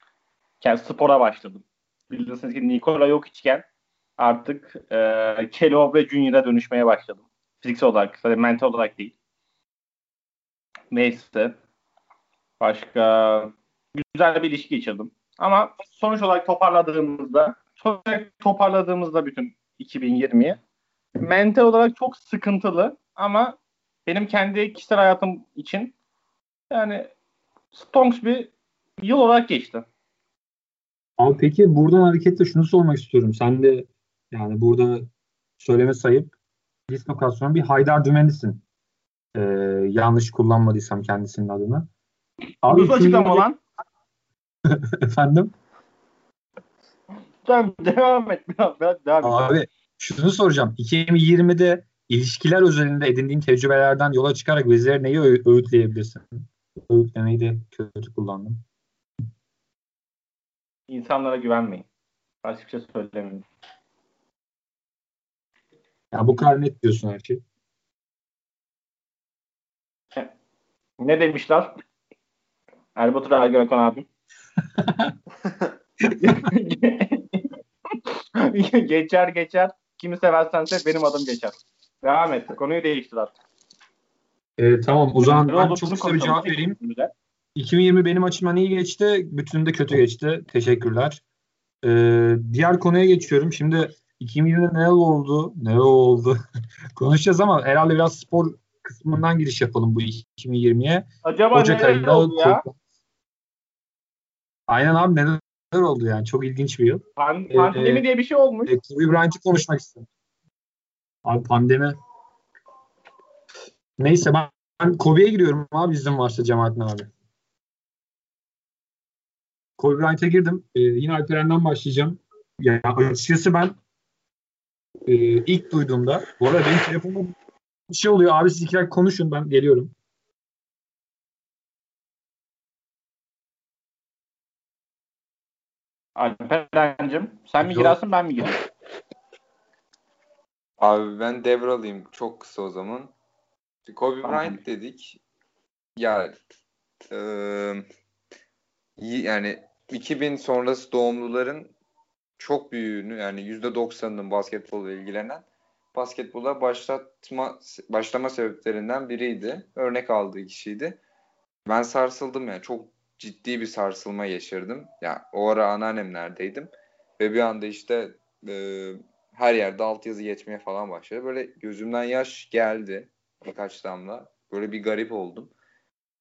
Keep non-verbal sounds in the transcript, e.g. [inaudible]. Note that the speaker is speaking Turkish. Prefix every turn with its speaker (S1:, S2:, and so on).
S1: Yani spora başladım. Bilirsiniz ki Nikola yok içken artık e, Kelo ve Junior'a dönüşmeye başladım. Fiziksel olarak, sadece mental olarak değil. Neyse. Başka güzel bir ilişki geçirdim. Ama sonuç olarak toparladığımızda sonuç olarak toparladığımızda bütün 2020'yi mental olarak çok sıkıntılı ama benim kendi kişisel hayatım için yani stonks bir yıl olarak geçti.
S2: Abi peki buradan hareketle şunu sormak istiyorum. Sen de yani burada söyleme sayıp dislokasyon bir Haydar Dümeni'sin. Ee, yanlış kullanmadıysam kendisinin adını.
S1: Abi, Nasıl açıklama lan? [laughs]
S2: Efendim?
S1: Tamam devam et. Devam et.
S2: Abi şunu soracağım. 2020'de ilişkiler özelinde edindiğin tecrübelerden yola çıkarak bizlere neyi öğ- öğütleyebilirsin? Öğütlemeyi de kötü kullandım.
S1: İnsanlara güvenmeyin. Başka bir şey söylemiyorum.
S2: Ya bu kadar net diyorsun her şey.
S1: Ne demişler? Erbatur Ergenekon abim. [laughs] geçer geçer. Kimi seversen sev benim adım geçer. Devam et. Konuyu değiştir artık.
S2: Ee, tamam o zaman ben çok kısa bir cevap vereyim. 2020 benim açımdan iyi geçti. Bütününde kötü geçti. Teşekkürler. Ee, diğer konuya geçiyorum. Şimdi 2020'de neler oldu? Neler oldu? [laughs] Konuşacağız ama herhalde biraz spor kısmından giriş yapalım bu 2020'ye.
S1: Acaba Ocak neler oldu ya?
S2: Aynen abi neler oldu yani. Çok ilginç bir yıl.
S1: Pan- ee, pandemi ee, diye bir şey olmuş.
S2: E, Kobe Bryant'ı konuşmak istedim. Abi pandemi. Neyse ben, ben Kobe'ye giriyorum abi izin varsa Cemalettin abi. Kobe Bryant'a girdim. Ee, yine Alperen'den başlayacağım. Yani açıkçası ben e, ilk duyduğumda bu arada benim telefonum bir şey oluyor. Abi siz iki konuşun ben geliyorum.
S1: Alperen'cim sen mi girersin ben mi gireyim?
S3: Abi ben devralayım çok kısa o zaman. Kobe tamam. Bryant dedik. Ya e, yani 2000 sonrası doğumluların çok büyüğünü yani %90'ının basketbolla ilgilenen basketbola başlatma başlama sebeplerinden biriydi. Örnek aldığı kişiydi. Ben sarsıldım yani çok ciddi bir sarsılma geçirdim. Ya yani o ara anneannemlerdeydim ve bir anda işte e, her yerde altyazı geçmeye falan başladı. Böyle gözümden yaş geldi birkaç damla. Böyle bir garip oldum.